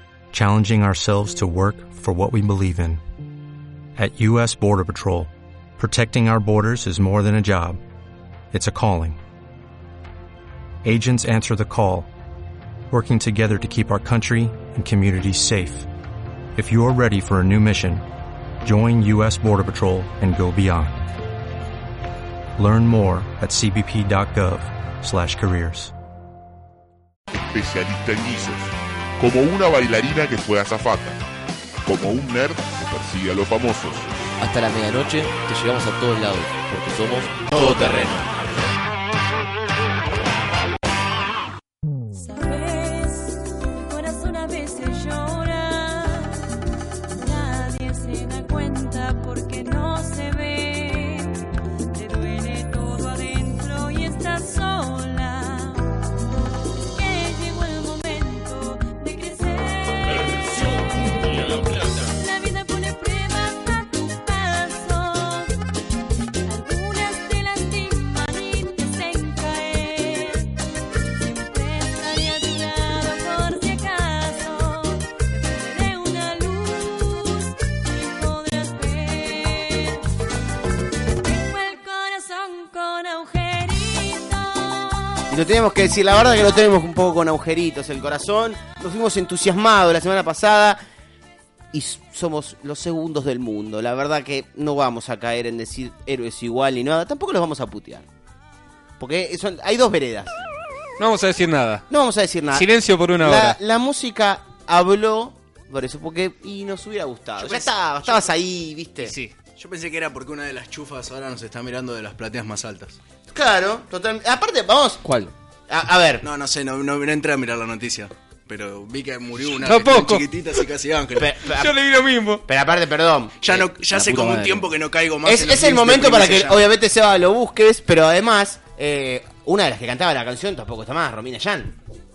challenging ourselves to work for what we believe in. At U.S. Border Patrol, protecting our borders is more than a job, it's a calling. Agents answer the call, working together to keep our country and communities safe. If you're ready for a new mission, join U.S. Border Patrol and go beyond. Learn more at cbp.gov slash careers. especialista en guisos, como una bailarina que fue azafata, como un nerd que persigue a los famosos, Hasta la medianoche te llevamos a todos lados, porque somos todo terreno. Sabes, mi corazón a veces llora, nadie se da cuenta porque no se ve, te duele todo adentro y estás sola, que llegó el momento de crecer, la vida pone pruebas a tu paso, algunas te lastiman y te hacen caer. Siempre estaré a tu lado por si acaso Te daré una luz y podrás ver Tengo el corazón con agujeritos Y lo tenemos que decir, la verdad que lo tenemos un poco con agujeritos el corazón. Nos fuimos entusiasmados la semana pasada y s- somos los segundos del mundo. La verdad que no vamos a caer en decir héroes igual ni nada. Tampoco los vamos a putear. Porque son- hay dos veredas. No vamos a decir nada. No vamos a decir nada. Silencio por una Ah. la, hora. la música habló por eso, porque y nos hubiera gustado. Yo Ya pensé- estaba, estabas ahí, viste. Sí. Yo pensé que era porque una de las chufas ahora nos está mirando de las plateas más altas. Claro, totalmente. Aparte, vamos. ¿Cuál? A, a ver, No, no sé, no, no, no entré a mirar la noticia. Pero vi que murió una Tampoco. chiquitita así casi ángel. pe- eh, pe- Yo le vi lo mismo. pero aparte, perdón. ya no, ya La hace puta como un madre. tiempo que no caigo más. Es, en los es el clips de momento para que, primicia ya. obviamente, Seba lo busques, pero además, eh, una de las que cantaba la canción tampoco está más, Romina Yan.